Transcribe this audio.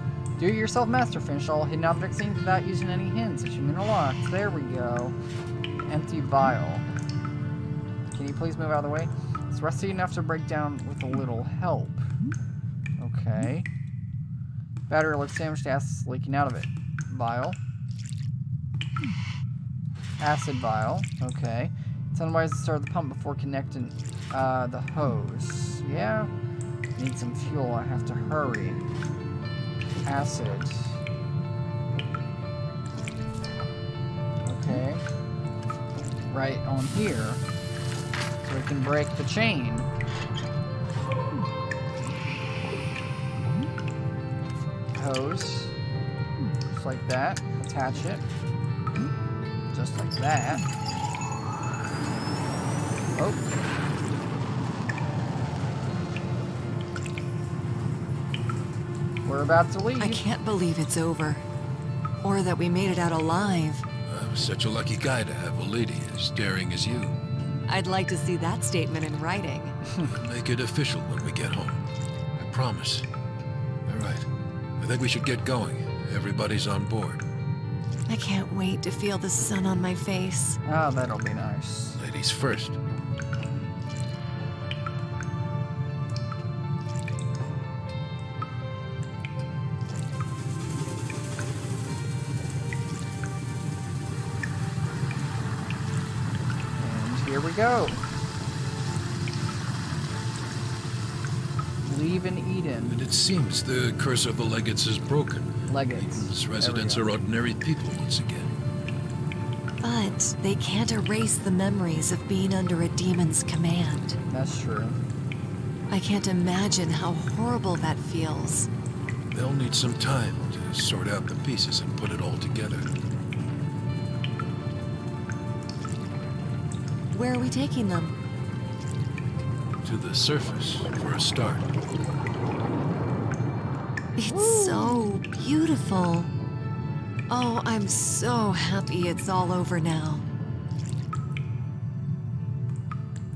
Do yourself master finish all hidden object scenes without using any hints. Achievement unlocked. There we go. Empty vial. Can you please move out of the way? It's rusty enough to break down with a little help. Okay. Battery looks damaged. Acid's leaking out of it. Vial. Acid vial. Okay. It's unwise to start the pump before connecting uh, the hose. Yeah. Need some fuel. I have to hurry. Acid. Okay. Right on here. So we can break the chain. Hose. Just like that. Attach it. Just like that. Oh. We're about to leave. I can't believe it's over. Or that we made it out alive. I'm such a lucky guy to have a lady as daring as you. I'd like to see that statement in writing. We'll make it official when we get home. I promise. All right. I think we should get going. Everybody's on board. I can't wait to feel the sun on my face. Oh, that'll be nice. Ladies first. And here we go. Leaving Eden. And it seems the curse of the Legates is broken. Legates. Eden's residents are ordinary people once again. But they can't erase the memories of being under a demon's command. That's true. I can't imagine how horrible that feels. They'll need some time to sort out the pieces and put it all together. Where are we taking them? To the surface, for a start. It's so beautiful. Oh, I'm so happy it's all over now.